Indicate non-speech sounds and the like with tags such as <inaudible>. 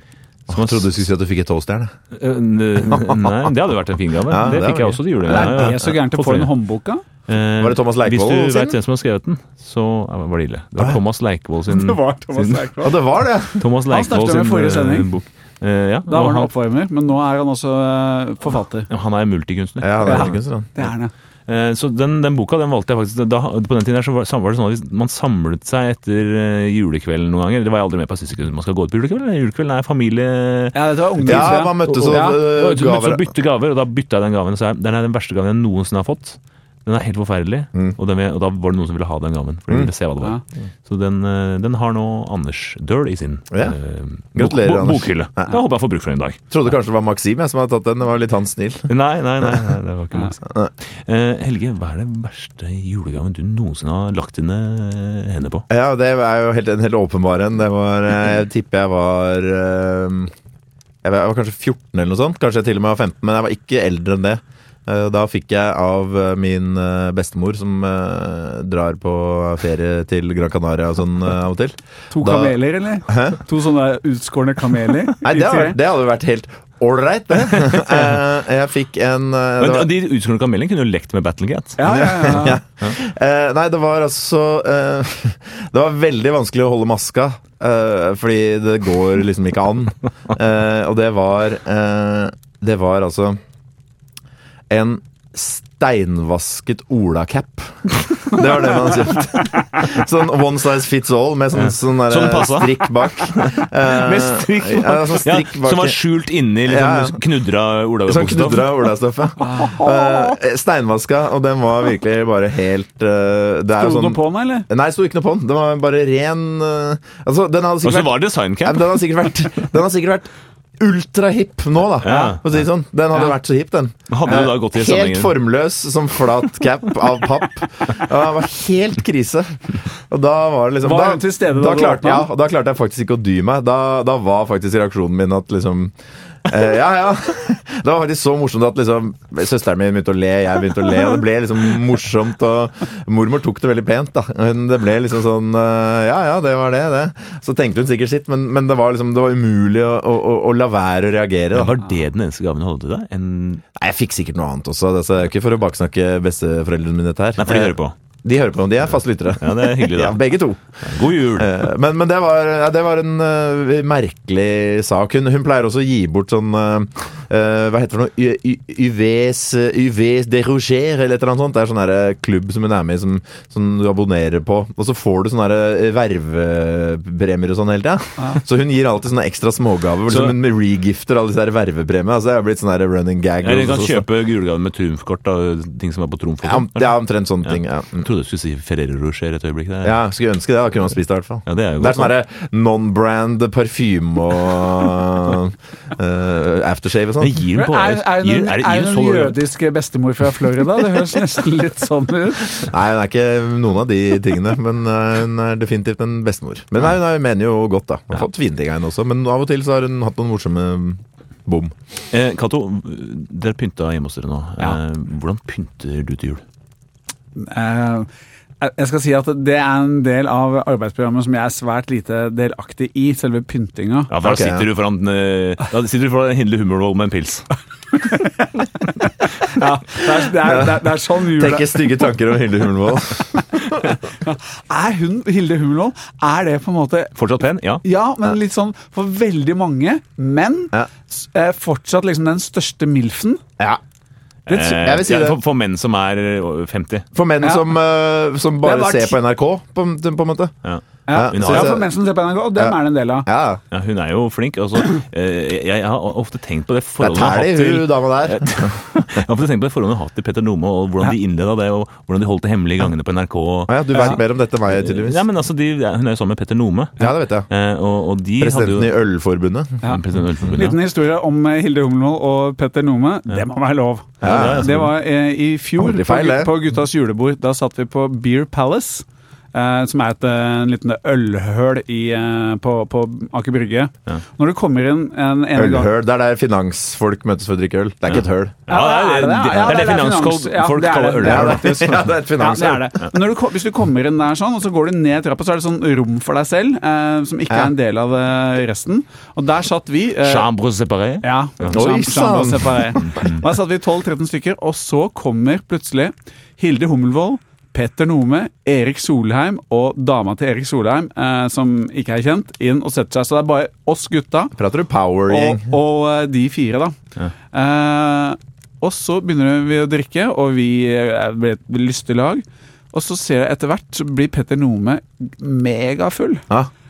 Som Jeg trodde du skulle si at du fikk et toastjern. Eh, Nei, det hadde vært en fin gave. Ja, det det fikk jeg var gøy. også til jul. Det er så gærent å få den håndboka. Var Var det Thomas Eh, Leikvoll Hvis du sin? vet hvem som har skrevet den, så ja, var det ille. Det var Thomas Leikvoll sin <laughs> <laughs> Det var Thomas sin- Eichmann. Ja, det var det! Thomas Han snakket Leikvoll om i sin forrige eh, sending. bok. Eh, ja, og Da var han han, oppvarmer, men nå er han også eh, forfatter. han er multikunstner. Ja, det er Ja. kunst, sånn. da. Det er han, ja. Eh, Så den, den boka den valgte jeg faktisk da, På den tiden der så var, var det sånn at hvis man samlet seg etter eh, julekvelden noen ganger. Det var jeg aldri med på. Jeg synes ikke man skal gå ut på julekveld. Julekvelden er familie... Ja, dette var ungdomstiden. Ja, man møttes og Ja. Ja, øh, så møttes gaver. og bytte gaver, og da bytta jeg den gaven. og Så jeg, den er den verste gaven jeg noensinne har fått. Den er helt forferdelig, Mm. og, den, vil- og da var det noen som ville ha den gaven. For de ville se hva det var. Så den, eh, den har nå Anders Døhl i sin Ja. eh, Gratulerer, bok, Anders. bok, bokhylle. Da håper jeg får bruk for den en dag. Trodde kanskje det var Maxim jeg, som hadde tatt den. Det var litt hans snill. Nei, nei, nei, nei det var ikke noe. Eh, Helge, hva er den verste julegaven du noensinne har lagt dine eh, hender på? Ja, det er jo helt, en helt åpenbar en. Det var eh, Jeg tipper jeg var eh, Jeg var- jeg var kanskje 14 eller noe sånt, kanskje jeg til og med var 15, men jeg var ikke eldre enn det. Eh, Da fikk jeg av eh, min eh, bestemor, som eh, drar på ferie til Gran Canaria og sånn eh, av og til. To Da- kameler, eller? To sånne utskårne kameler? Nei, i det hadde, tre. vært- det hadde vært helt ålreit, det. Eh, jeg fikk en eh, det Men var- De utskårne kamelen kunne jo lekt med Battlegate. Ja, ja, <laughs> ja. ja. Eh, nei, det var altså eh, <laughs> Det var veldig vanskelig å holde maska. eh, fordi det går liksom ikke an. Eh, og det var eh, Det var altså en steinvasket olacap. Det var det man kjøpte. <laughs> Sånn one size fits all med sånn, sånn der, Som passa. strikk bak. Eh, <laughs> Med strikk bak. Ja, sånn Ja, strikk bak. som var skjult inni Ja, ja. liksom, knudra Sånn olabuksa. knudra olastoffet. <laughs> Eh, steinvaska, og den var virkelig bare helt eh, Det er jo Sto det sånn noe på den, eller? Nei, det sto ikke noe på den. Den var bare ren eh, Altså, den hadde Og så sikkert vært, var det Nei, men designcamp. den hadde sikkert vært, den hadde sikkert vært ultrahipp nå, da. Ja. For å si det sånn. Den hadde Ja. vært så hipp, den. Hadde du da gått i Helt sammenhengen? formløs som flat cap av papp. Ja, Det var helt krise. Og da var det liksom Var da, hun til stede da da du åpna klarte, ja, den? og da klarte jeg faktisk ikke å dy meg. Da, da var faktisk reaksjonen min at liksom eh, ja, ja. Det var faktisk så morsomt at liksom, søsteren min begynte å le, jeg begynte å le. Og det ble liksom morsomt. Og mormor tok det veldig pent. da Men Det ble liksom sånn eh, Ja, ja, det var det. det. Så tenkte hun sikkert sitt, men, men det var liksom Det var umulig å, å, å, å la være å reagere. Ja, da Var det den eneste gaven du hadde til deg? En... Nei, Jeg fikk sikkert noe annet også. altså, Det er ikke for å baksnakke besteforeldrene mine. dette her Eh, Nei, for de hører på. De hører på, de er fast lyttere. Ja, det er hyggelig, da. <laughs> Ja, begge to. God jul! Eh, Men, men det, var, ja, det var en eh, merkelig sak. Hun, hun pleier også å gi bort sånn eh, eh, Hva heter det for noe? Y- y- Yves Yves de Rouger, eller et eller annet sånt. Det er sånn der, eh, klubb som hun er med i, som, som du abonnerer på. Og så får du sånne der, eh, vervepremier og sånn hele tida. Så hun gir alltid sånne ekstra smågaver. Så- Liksom hun regifter alle disse her vervepremiene. Altså, det har blitt sånn der running gag. sånn. Eller du hos kan oss, da. kjøpe julegave med trumfkort. Da, ting som er på trumfkort. Ja, om- det er omtrent sånne Ja. ting. Ja. Mm. Jeg trodde du skulle si Ferrero Rocher et øyeblikk. Der. ja, Skulle ønske det. Da kunne man spist det, i hvert fall. Ja, det er jo Det er godt. sånn herre non-brand <laughs> parfyme og eh, aftershave og da. sånn. Men gir hun på Er, er, gir, hun, er, er det- gir hun hun en så- jødisk bestemor fra Florida? Det <laughs> høres nesten litt sånn ut. Nei, hun er ikke noen av de tingene, men eh, hun er definitivt en bestemor. Men nei, hun er- mener jo godt, da. Hun har fått fine ting av henne også, men av og til så har hun hatt noen morsomme bom. Eh, Cato, dere pynta hjemme hos dere nå. Ja. Eh, hvordan pynter du til jul? Eh, Jeg skal si at det er en del av arbeidsprogrammet som jeg er svært lite delaktig i, selve pyntinga. Ja, for Ok, da, sitter ja. du foran, eh, da sitter du foran Hindle Hummervoll med en pils. <laughs> Ja, det, er, det, er, det, er, det er sånn jula Tenker stygge tanker om Hilde Humlevold. Er hun Hilde Humlon? Er det på en måte Fortsatt pen? Ja. Ja, men litt sånn for veldig mange. Men Ja. s- eh, fortsatt liksom den største MILF-en. <laughs> Ja. Det, Eh, <laughs> tr- Jeg vil si ja, det. For, for menn som er eh, 50. For menn Ja. som, eh, som bare Det var ser ti- på NRK, på, på en måte. Ja. ja, hun ja, har- for menn som ser på NRK, og dem Ja. er det en del av. Ja, Ja, hun er jo flink. Altså, eh, jeg, jeg har ofte tenkt på det Det er forholdet hun har tælig, hatt til hun dama der. <laughs> Jeg har ofte tenkt på det forholdet hun har hatt til Petter Nome, og hvordan de innleda det, og hvordan de holdt det hemmelig i gangene på NRK. Og, Ah, ja, du vet mer om dette enn meg, tydeligvis. Ja, men altså, de, Hun er jo sammen med Petter Nome, Ja, det vet jeg. eh, og, og de Presidenten hadde i jo Ølforbundet. Ja, Presidenten i Ølforbundet, Liten historie om eh, Hilde Humlon og Petter Nome. Det må være lov. Ja, det er Mm. det var eh, i fjor, Aldri feil, på, det. på guttas julebord. Da satt vi på Beer Palace. Eh, som er et, eh, en liten ølhøl i, eh, på, på Aker Brygge. Ja. Når du kommer inn en ene gang Ølhøl. Det er der finansfolk møtes for å drikke øl. Det er ikke et høl. Ja, det er det. ja. Det Ja, er det finansfolk finans- ja, folk det er kaller det. øl. Ja, Ja, det er det. det, ja, det er et Ja, det finansøl. er det. Men når du, ko- hvis du kommer inn der sånn, og så går du ned trappa, så er det sånn rom for deg selv, eh, som ikke Ja. er en del av eh, resten. Og der satt vi eh, Chambre séparée. Ja. Oi, Chambre- Chambre sann. séparée. <laughs> Og der satt vi 12-13 stykker, og så kommer plutselig Hilde Hummelvold, Petter Nome, Erik Solheim og dama til Erik Solheim, eh, som ikke er kjent, inn og setter seg. Så det er bare oss gutta Prater du power-gjeng? og, og eh, de fire, da. Eh, og så begynner vi å drikke, og vi eh, blir et lystig lag. Og så ser jeg etter hvert så blir Petter Nome megafull. Ja.